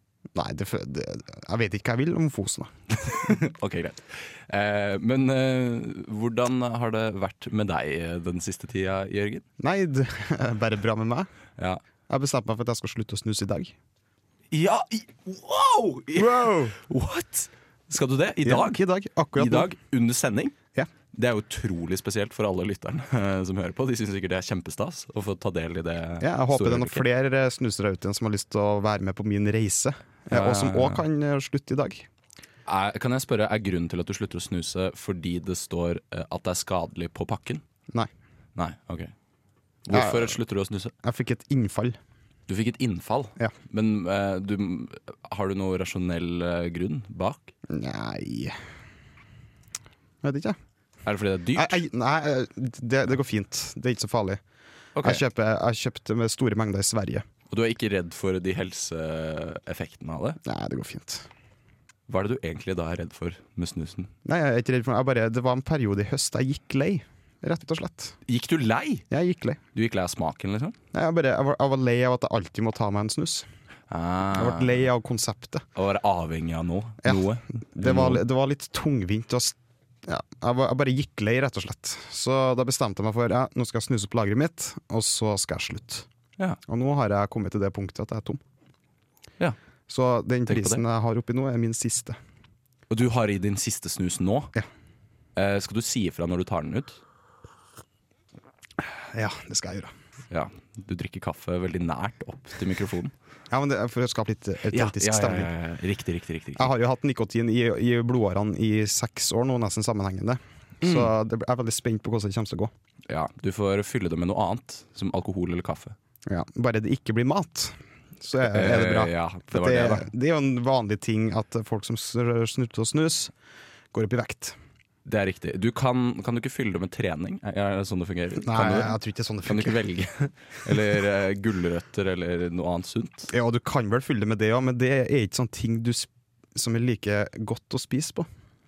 Nei, det, det, jeg vet ikke hva jeg vil om Fosen. da. Ok, greit. Eh, men eh, hvordan har det vært med deg eh, den siste tida, Jørgen? Nei, det er bare bra med meg. Ja. Jeg bestemte meg for at jeg skal slutte å snuse i dag. ja i, wow! I, what? Skal du det? I dag? Ja, I dag, akkurat I dag, under sending? Ja. Det er utrolig spesielt for alle lytterne eh, som hører på. De syns sikkert det er kjempestas å få ta del i det. nå. Ja, jeg håper store det er noen øyeblikket. flere eh, snusere ute igjen som har lyst til å være med på min reise, eh, Ja, og som ja, ja. òg kan eh, slutte i dag. Er, kan jeg spørre, er grunnen til at du slutter å snuse fordi det står eh, at det er skadelig på pakken? Nei. Nei, ok. Ja, Hvorfor ja. slutter du å snuse? Jeg fikk et innfall. Du fikk et innfall, Ja. men eh, du, har du noe rasjonell eh, grunn bak? Nei Jeg vet ikke. Er det fordi det er Jeg, dyrt? jeg, nei, eh, det, det går fint. Det er ikke så farlig. Ok. Jeg, kjøper, jeg kjøpte med store mengder i Sverige. Og du er ikke redd for de helseeffektene av det? Nei, det går fint. Hva er det du egentlig da er redd for med snusen? Nei, jeg er ikke redd for meg. Jeg bare, det var en periode i høst jeg gikk lei. Rett og slett. Gikk du lei? Jeg gikk lei. Du gikk lei av smaken, liksom? Nei, jeg, bare, jeg, var, jeg var lei av at jeg alltid må ta meg en snus. Jeg Ah. ble lei av konseptet. Å være avhengig av noe? Ja. noe. Det var, det var litt tungvint. Og, s- ja, jeg, var, jeg bare gikk lei, rett og slett. Så da bestemte jeg meg for ja, nå skal jeg snuse opp lageret mitt, og så skal jeg slutte. Ja. Og nå har jeg kommet til det punktet at jeg er tom. Ja. Så den Tenk på prisen jeg har oppi nå, er min siste. Og du har i din siste snus nå? Ja. Eh, skal du si ifra når du tar den ut? Ja, det skal jeg gjøre. Ja. Du drikker kaffe veldig nært opp til mikrofonen. Ja, men det er For å skape litt autentisk stemning. ja. Riktig, riktig, riktig. riktig. Jeg har jo hatt nikotin i, i blodårene i seks år nå, nesten sammenhengende. Mm. Så det, jeg er veldig spent på hvordan det kommer til å gå. Ja, du får fylle det med noe annet, som alkohol eller kaffe. Ja. Bare det ikke blir mat, så er, er det bra. Eh, ja, det For var det, det, det, da. er jo en vanlig ting at folk som snur- snurter og snus, går opp i vekt. Det er riktig. Du kan, kan du ikke fylle det med trening? Er det sånn det fungerer? Nei, kan du, jeg tror ikke sånn det kan du funker. ikke velge? Eller eh, gulrøtter eller noe annet sunt? Ja, du kan vel fylle det med det òg, men det er ikke sånne ting du sp som er like godt å spise på.